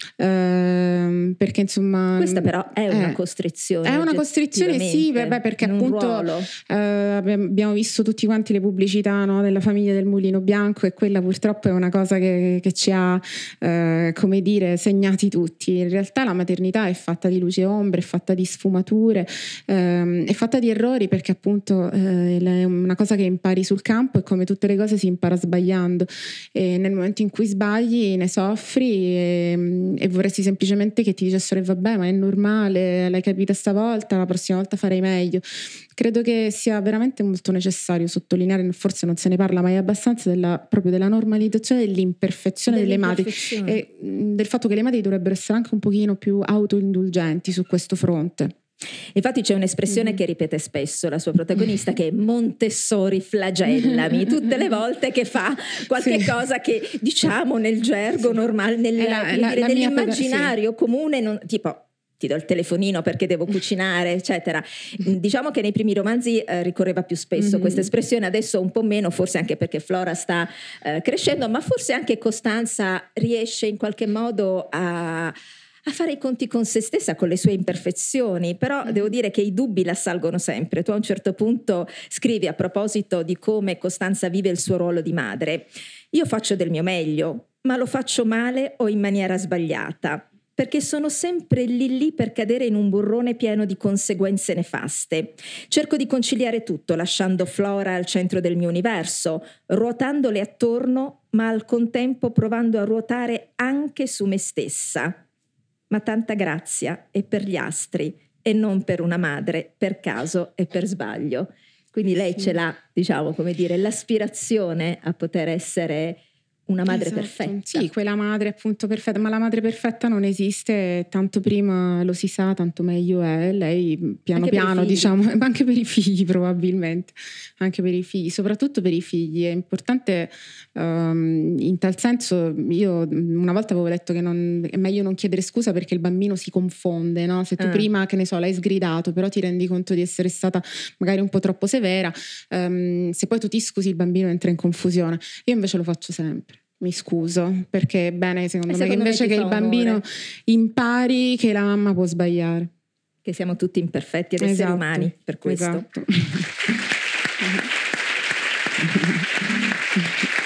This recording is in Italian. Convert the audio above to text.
Eh, perché insomma... Questa però è una costrizione. È una costrizione, sì, beh, perché appunto eh, abbiamo visto visto tutti quanti le pubblicità no, della famiglia del mulino bianco e quella purtroppo è una cosa che, che ci ha, eh, come dire, segnati tutti. In realtà la maternità è fatta di luce e ombre, è fatta di sfumature, ehm, è fatta di errori perché appunto eh, è una cosa che impari sul campo e come tutte le cose si impara sbagliando e nel momento in cui sbagli ne soffri e, e vorresti semplicemente che ti dicessero vabbè ma è normale, l'hai capita stavolta, la prossima volta farei meglio. Credo che sia veramente molto necessario sottolineare, forse non se ne parla mai abbastanza, della, proprio della normalizzazione dell'imperfezione delle madri e del fatto che le madri dovrebbero essere anche un pochino più autoindulgenti su questo fronte. Infatti c'è un'espressione mm-hmm. che ripete spesso la sua protagonista che è Montessori flagellami tutte le volte che fa qualche sì. cosa che diciamo nel gergo sì. normale, nel, la, la, dire, la nell'immaginario sì. comune, non, tipo ti do il telefonino perché devo cucinare, eccetera. Diciamo che nei primi romanzi eh, ricorreva più spesso mm-hmm. questa espressione, adesso un po' meno, forse anche perché Flora sta eh, crescendo, ma forse anche Costanza riesce in qualche modo a a fare i conti con se stessa, con le sue imperfezioni, però mm. devo dire che i dubbi la salgono sempre. Tu a un certo punto scrivi a proposito di come Costanza vive il suo ruolo di madre, io faccio del mio meglio, ma lo faccio male o in maniera sbagliata perché sono sempre lì lì per cadere in un burrone pieno di conseguenze nefaste. Cerco di conciliare tutto, lasciando Flora al centro del mio universo, ruotandole attorno, ma al contempo provando a ruotare anche su me stessa. Ma tanta grazia è per gli astri e non per una madre, per caso e per sbaglio. Quindi lei ce l'ha, diciamo, come dire, l'aspirazione a poter essere una madre esatto. perfetta. Sì, quella madre appunto perfetta, ma la madre perfetta non esiste, tanto prima lo si sa, tanto meglio è. Lei piano anche piano, diciamo, anche per i figli probabilmente, anche per i figli, soprattutto per i figli. È importante um, in tal senso, io una volta avevo letto che non, è meglio non chiedere scusa perché il bambino si confonde, no? Se tu ah. prima, che ne so, l'hai sgridato, però ti rendi conto di essere stata magari un po' troppo severa, um, se poi tu ti scusi il bambino entra in confusione. Io invece lo faccio sempre mi scuso, perché è bene secondo, me che invece che il bambino amore. impari che la mamma può sbagliare. Che siamo tutti imperfetti ed esseri esatto, umani per questo. Esatto.